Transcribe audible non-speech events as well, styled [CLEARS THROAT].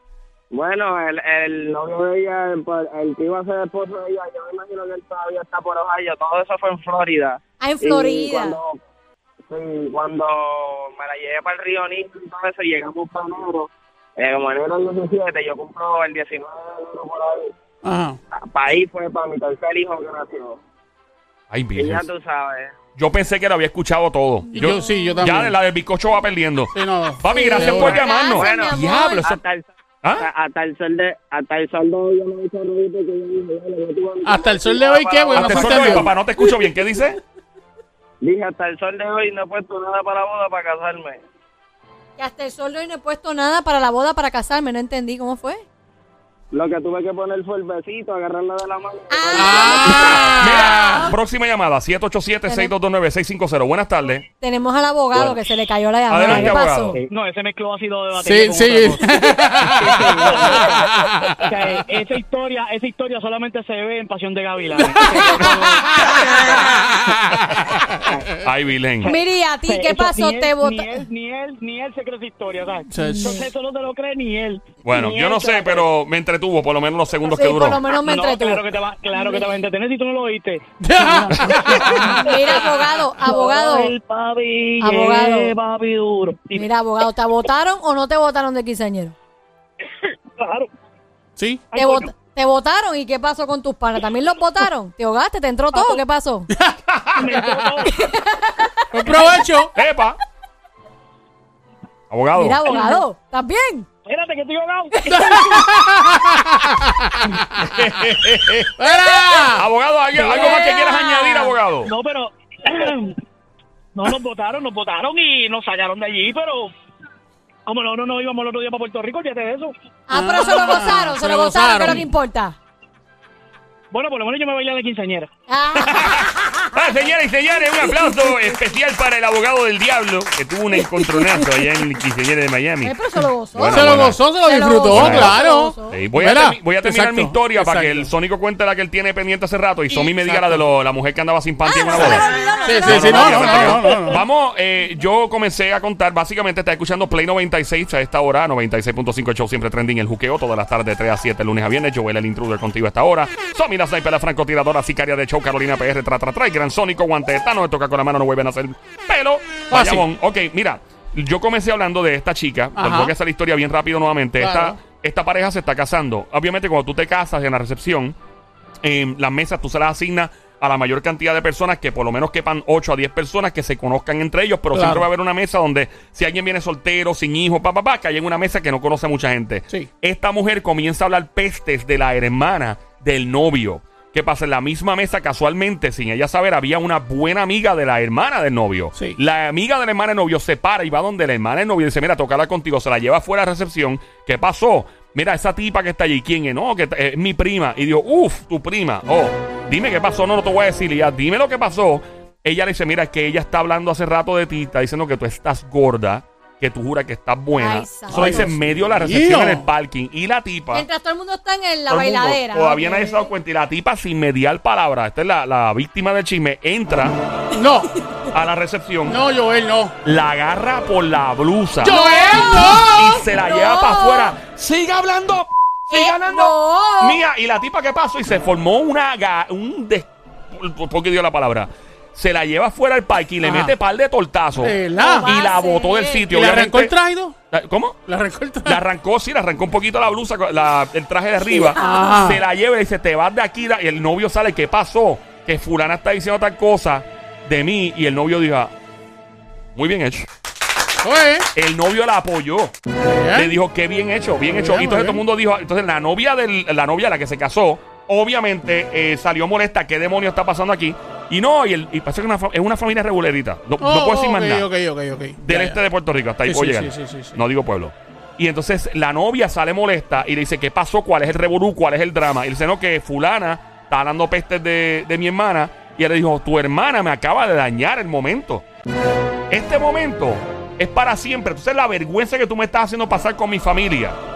Bueno, el, el novio de ella, el, el que iba a ser esposo de ella, yo me imagino que él todavía está por Ohio, todo eso fue en Florida. Ah, en Y Florida. cuando, sí, cuando me la llevé para el río Nilo y todo eso, llegamos para enero. Eh, como enero 17, yo cumplo el 19 de enero por ahí. Ajá. Para ahí fue para mi tercer hijo que nació. Ay, Y oh, ya bien. tú sabes. Yo pensé que lo había escuchado todo. Y Yo, sí, yo también. Ya de la del bizcocho va perdiendo. Sí, no. Papi, gracias Sí, por ahora. llamarnos. Gracias, mi amor. Diablo, eso- Hasta el, ¿Ah? hasta el sol de, hasta el sol de hoy yo no me hice reír porque yo dije, "Dale, yo tuve mi Hasta el sol de hoy, ¿qué? Porque Hasta el me sol de hoy, fuiste papá, no te escucho bien. ¿Qué dice? Dije, hasta el sol de hoy no he puesto nada para la boda para casarme. Que hasta el sol de hoy no he puesto nada para la boda para casarme, no entendí cómo fue. Lo que tuve que poner fue el besito, agarrarla de la mano. Ah. [LAUGHS] Mira, próxima llamada, 787-622-9650. Buenas tardes. Tenemos al abogado que se le cayó la llamada. Adelante, ¿Qué pasó? abogado. No, ese mezcló ácido de batería Sí, con sí. otra cosa. [LAUGHS] O sea, e-, esa historia, esa historia solamente se ve en Pasión [LAUGHS] de Gavilanes. [LAUGHS] Ay, Vilén. Miri, ¿a ti O sea, qué eso pasó? Ni él, ¿Te ni, él, votaron? ni él, ni él se cree esa historia, ¿sabes? Sí, sí. Entonces eso no te lo cree ni él. Bueno, Ni yo él no se sé, lo cree. pero me entretuvo por lo menos los segundos Sí, que por lo duró. menos me No, entretuvo. claro que te va, claro que te va a entretener si tú no lo oíste. Mira, abogado, abogado, El papi, Abogado. eh, papi duro. Y mira, abogado, ¿te votaron o no te votaron de quinceañero? claro, Sí. Ay, ¿Te, coño. vot- te votaron y qué pasó con tus panas? ¿También los votaron? ¿Te ahogaste? ¿Te entró todo? ¿Qué [LAUGHS] pasó? me entró todo. Buen Pues provecho. ¡Epa! Abogado. Mira, abogado, ¿también? Espérate que estoy ahogado. ¡Fuera! Abogado, ¿algo, algo más que quieras añadir, abogado? No, pero [CLEARS THROAT] no nos votaron, nos votaron y nos sacaron de allí, pero como no, no, no íbamos el otro día para Puerto Rico, fíjate de eso. Ah, pero se [LAUGHS] lo gozaron, se lo gozaron, que es lo que importa. Bueno, por lo menos yo me bailé a la quinceañera. Ah. Ah, señores y señores, un [LAUGHS] aplauso especial para el abogado del diablo que tuvo un encontronazo allá en Quinceañera de Miami. Eh, pero se lo gozó. Bueno, se lo bueno. gozó, se lo Se lo disfrutó, gozó, claro. se lo gozó. Sí, voy, a Mira, termi- voy a terminar mi exacto, historia para que exacto. el Sónico cuente la que él tiene pendiente hace rato y Somi me diga la de lo- la mujer que andaba sin panty Ah, en una no se le boda. olvidó, no Sí, se le sí, sí, olvidó. no, no, no, no, no. Vamos, eh, yo comencé a contar, básicamente está escuchando Play 96 a esta hora, 96.5 el show siempre trending, el juqueo todas las tardes de 3 a 7, lunes a viernes, Joel el intruder contigo a esta hora, Somi la sniper, la francotiradora, sicaria de show, Carolina PR, tra, tra, tra, y gran sónico, guante de Thanos, me toca con la mano, no vuelven a hacer pelo, Fácil. Bayamón. Ok, mira, yo comencé hablando de esta chica, Ajá. tengo que hacer la historia bien rápido nuevamente, Claro. esta, esta pareja se está casando, obviamente cuando tú te casas en la recepción, en las mesas tú se las asignas a la mayor cantidad de personas que por lo menos quepan 8 a 10 personas que se conozcan entre ellos, pero Claro. siempre va a haber una mesa donde si alguien viene soltero, sin hijos, papá, papá, que hay en una mesa que no conoce a mucha gente. Sí. Esta mujer comienza a hablar pestes de la hermana del novio. Que pasa en la misma mesa casualmente, sin ella saber, había una buena amiga de la hermana del novio. Sí. La amiga de la hermana del novio se para y va donde la hermana del novio y dice, mira, tocarla contigo, se la lleva fuera de recepción. ¿Qué pasó? Mira, esa tipa que está allí, ¿quién es? No, que t- es mi prima. Y dijo, uff, tu prima. Oh, dime qué pasó, no, no te voy a decir. Y ya, dime lo que pasó. Ella le dice, mira, es que ella está hablando hace rato de ti, está diciendo que tú estás gorda, que tú juras que estás buena. Ay, Eso santo. lo dice en medio de la Dios recepción en mío. el parking. Y la tipa... Mientras todo el mundo está en la Todo el mundo. bailadera. Todavía Ok. nadie se ha dado cuenta. Y la tipa, sin mediar palabra, esta es la, la víctima del chisme, entra No, a la recepción, no, Joel, no. la agarra por la blusa ¡Joel, y no! se la No. lleva para afuera. Sigue hablando, p- sigue Eh, hablando. no. Mía, y la tipa, ¿qué pasó? Y se formó una. ga- Un des- ¿Por- ¿Por qué dio la palabra? Se la lleva afuera al parque y le Ajá. mete par de tortazos. Eh, No la. y la va a botó ser. del ¿Y sitio. la arrancó el obviamente. traído? La- ¿Cómo? La arrancó el traído. este- La arrancó, sí, le arrancó un poquito la blusa, la- el traje de arriba. Ah. Se la lleva y dice, te vas de aquí. da- Y el novio sale, ¿qué pasó? Que fulana está diciendo tal cosa de mí. Y el novio dijo, "Ah, muy bien hecho. Oye, El novio la apoyó. ¿eh? Le dijo, qué bien hecho, bien Muy hecho. bien, y entonces muy todo el bien. mundo dijo, entonces la novia, del, la novia, la que se casó, obviamente eh, salió molesta, ¿qué demonio está pasando aquí? Y no, y, el, y pasa que una fa- es una familia regulerita. No, no Oh, puedo decir más ok, nada ok, ok, ok. del Ya, este ya. de Puerto Rico. Hasta ahí Sí, puedo sí, llegar. sí, sí, sí, sí. No digo pueblo. Y entonces la novia sale molesta y le dice, ¿qué pasó? ¿Cuál es el revolú? ¿Cuál es el drama? Y dice, no, que fulana está hablando pestes de, de mi hermana. Y él le dijo, tu hermana me acaba de dañar el momento. Este momento es para siempre. Entonces la vergüenza que tú me estás haciendo pasar con mi familia.